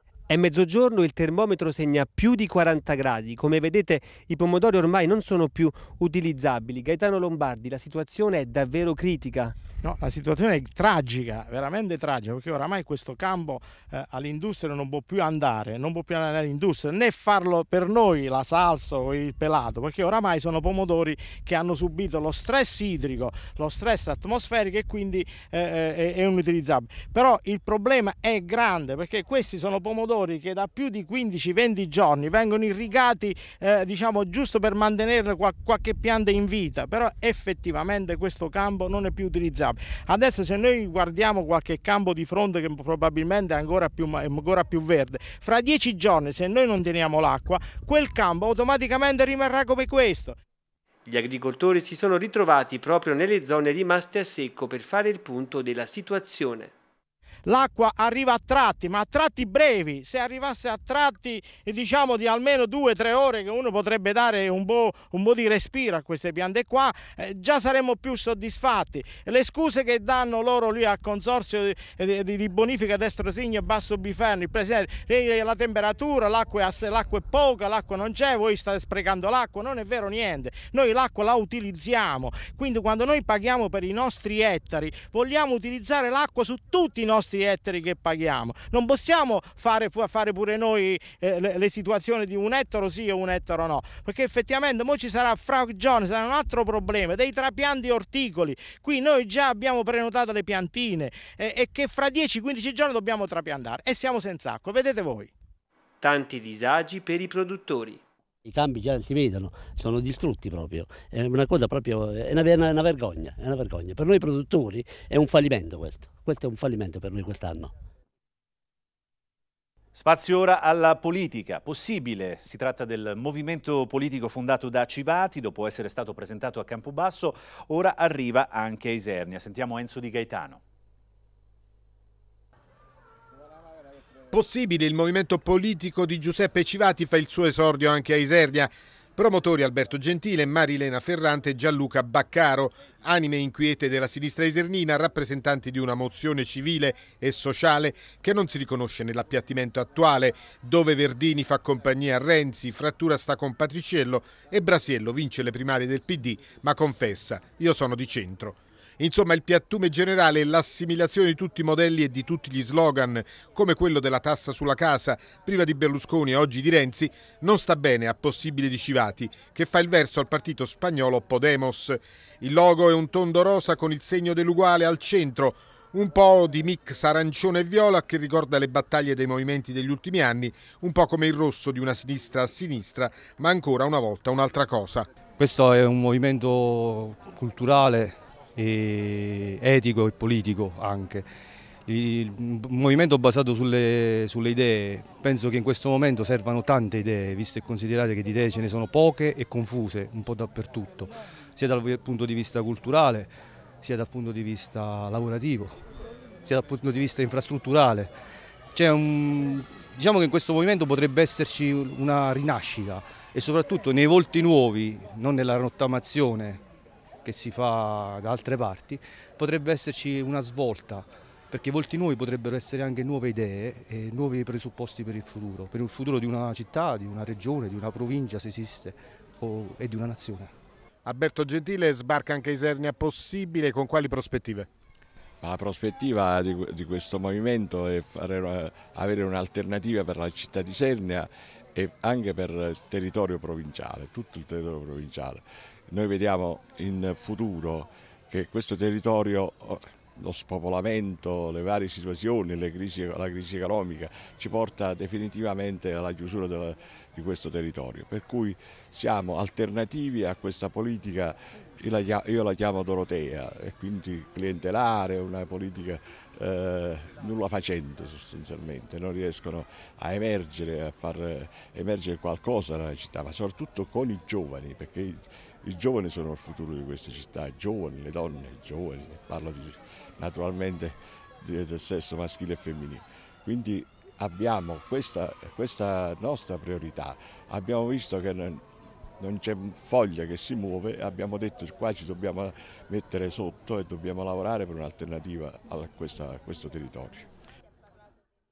È mezzogiorno, il termometro segna più di 40 gradi. Come vedete i pomodori ormai non sono più utilizzabili. Gaetano Lombardi, la situazione è davvero critica. No, la situazione è tragica, veramente tragica, perché oramai questo campo eh, all'industria non può più andare, non può più andare all'industria, né farlo per noi la salsa o il pelato, perché oramai sono pomodori che hanno subito lo stress idrico, lo stress atmosferico e quindi eh, eh è, è inutilizzabile. Però il problema è grande, perché questi sono pomodori che da più di 15-20 giorni vengono irrigati, eh, diciamo, giusto per mantenere qualche pianta in vita, però effettivamente questo campo non è più utilizzabile. Adesso se noi guardiamo qualche campo di fronte che probabilmente è ancora più, ancora più verde, fra dieci giorni se noi non teniamo l'acqua, quel campo automaticamente rimarrà come questo. Gli agricoltori si sono ritrovati proprio nelle zone rimaste a secco per fare il punto della situazione l'acqua arriva a tratti, ma a tratti brevi. Se arrivasse a tratti diciamo di almeno due o tre ore che uno potrebbe dare un po', un po di respiro a queste piante qua, eh, già saremmo più soddisfatti. Le scuse che danno loro lì al consorzio di, di, di bonifica destro Signo e Basso Biferno, il presidente, eh, la temperatura, l'acqua è, l'acqua è poca, l'acqua non c'è, voi state sprecando l'acqua, non è vero niente. Noi l'acqua la utilizziamo, quindi quando noi paghiamo per i nostri ettari vogliamo utilizzare l'acqua su tutti i nostri nostri ettari che paghiamo. Non possiamo fare, fare pure noi eh, le, le, situazioni di un ettaro sì e un ettaro no, perché effettivamente mo ci sarà fra giorni, sarà un altro problema, dei trapianti orticoli. Qui noi già abbiamo prenotato le piantine eh, e che fra 10-15 giorni dobbiamo trapiantare e siamo senza acqua, vedete voi. Tanti disagi per i produttori. I campi già si vedono, sono distrutti proprio. È una cosa proprio, è una, una, una, vergogna, è una vergogna. Per noi produttori è un fallimento questo. Questo è un fallimento per noi quest'anno. Spazio ora alla politica. Possibile, si tratta del movimento politico fondato da Civati, dopo essere stato presentato a Campobasso, ora arriva anche a Isernia. Sentiamo Enzo Di Gaetano. Possibile, il movimento politico di Giuseppe Civati fa il suo esordio anche a Isernia. Promotori Alberto Gentile, Marilena Ferrante e Gianluca Baccaro, anime inquiete della sinistra isernina, rappresentanti di una mozione civile e sociale che non si riconosce nell'appiattimento attuale, dove Verdini fa compagnia a Renzi, Frattura sta con Patriciello e Brasiello vince le primarie del PD, ma confessa, io sono di centro. Insomma, il piattume generale è l'assimilazione di tutti i modelli e di tutti gli slogan, come quello della tassa sulla casa, prima di Berlusconi e oggi di Renzi, non sta bene a possibile di Civati, che fa il verso al partito spagnolo Podemos. Il logo è un tondo rosa con il segno dell'uguale al centro, un po' di mix arancione e viola che ricorda le battaglie dei movimenti degli ultimi anni, un po' come il rosso di una sinistra a sinistra, ma ancora una volta un'altra cosa. Questo è un movimento culturale e etico e politico anche. Il movimento basato sulle, sulle, idee, penso che in questo momento servano tante idee, visto e considerate che di idee ce ne sono poche e confuse un po' dappertutto, sia dal punto di vista culturale, sia dal punto di vista lavorativo, sia dal punto di vista infrastrutturale. Un, diciamo che in questo movimento potrebbe esserci una rinascita e soprattutto nei volti nuovi, non nella rottamazione che si fa da altre parti, potrebbe esserci una svolta, perché volti nuovi potrebbero essere anche nuove idee e nuovi presupposti per il futuro, per il futuro di una città, di una regione, di una provincia se esiste o, e di una nazione. Alberto Gentile sbarca anche a Isernia possibile, con quali prospettive? La prospettiva di, di questo movimento è fare, avere un'alternativa per la città di Isernia e anche per il territorio provinciale, tutto il territorio provinciale noi vediamo in futuro che questo territorio, oh, lo spopolamento, le varie situazioni, crisi, la crisi economica ci porta definitivamente alla chiusura della, di questo territorio. Per cui siamo alternativi a questa politica, io la, io la chiamo Dorotea, e quindi clientelare, una politica eh, nulla facente sostanzialmente, non riescono a emergere, a far emergere qualcosa nella città, ma soprattutto con i giovani, perché i giovani sono il futuro di queste città, i giovani, le donne, i giovani, parlo di, naturalmente del sesso maschile e femminile. Quindi abbiamo questa, questa nostra priorità, abbiamo visto che non, non c'è foglia che si muove, abbiamo detto che qua ci dobbiamo mettere sotto e dobbiamo lavorare per un'alternativa a, a questo territorio.